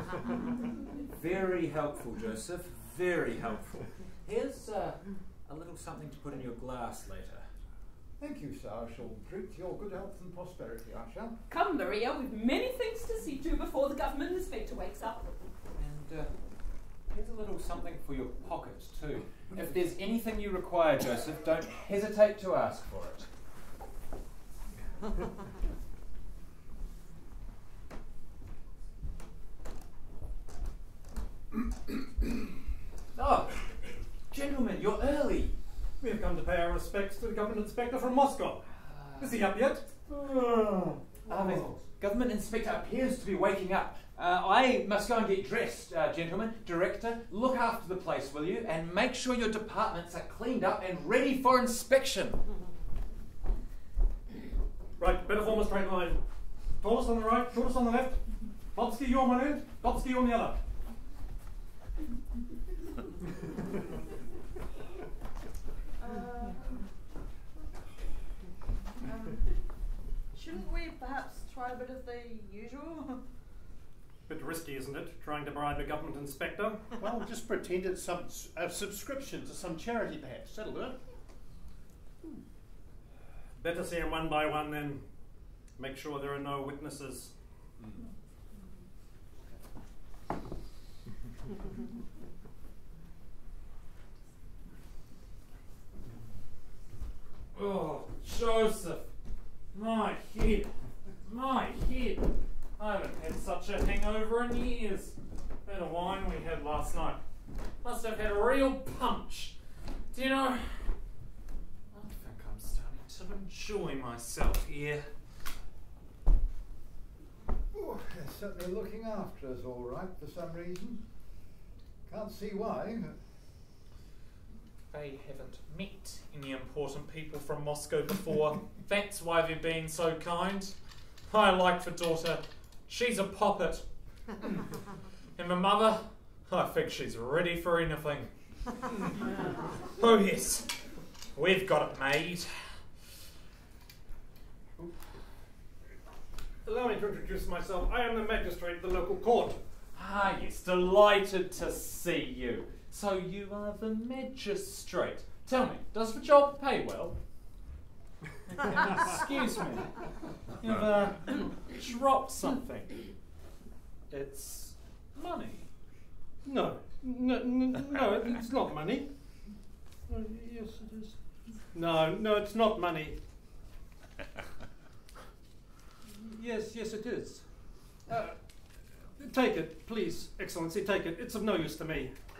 Very helpful, Joseph. Very helpful. Here's uh, a little something to put in your glass later. Thank you, sir. I shall drink to your good health and prosperity, I shall. Come, Maria, we've many things to see to before the government inspector wakes up. And uh, here's a little something for your pocket, too. If there's anything you require, Joseph, don't hesitate to ask for it. oh, gentlemen, you're early. We have come to pay our respects to the government inspector from Moscow. Is he up yet? Oh, government inspector appears to be waking up. Uh, I must go and get dressed, uh, gentlemen. Director, look after the place, will you? And make sure your departments are cleaned up and ready for inspection. Right, better form a straight line. Tallest on the right, shortest on the left. Bobsky, you on one end, Bobsky on the other. Uh, um, shouldn't we perhaps try a bit of the usual? Bit risky, isn't it? Trying to bribe a government inspector. Well, just pretend it's some s- a subscription to some charity, perhaps. That'll do it. Better see him one by one then. Make sure there are no witnesses. Oh, Joseph, my head, my head. I haven't had such a hangover in years. That wine we had last night must have had a real punch. Do you know? I think I'm starting to enjoy myself here. Oh, they're certainly looking after us all right for some reason. Can't see why. They haven't met any important people from Moscow before. That's why they've been so kind. I like the daughter. She's a poppet. and the mother, I think she's ready for anything. oh, yes. We've got it made. Allow me to introduce myself. I am the magistrate of the local court. Ah, yes, delighted to see you. So you are the magistrate. Tell me, does the job pay well? Excuse me. You've uh, dropped something. It's money. No, no, no, no it's not money. Oh, yes, it is. No, no, it's not money. Yes, yes, it is. Uh, take it, please, Excellency, take it. It's of no use to me.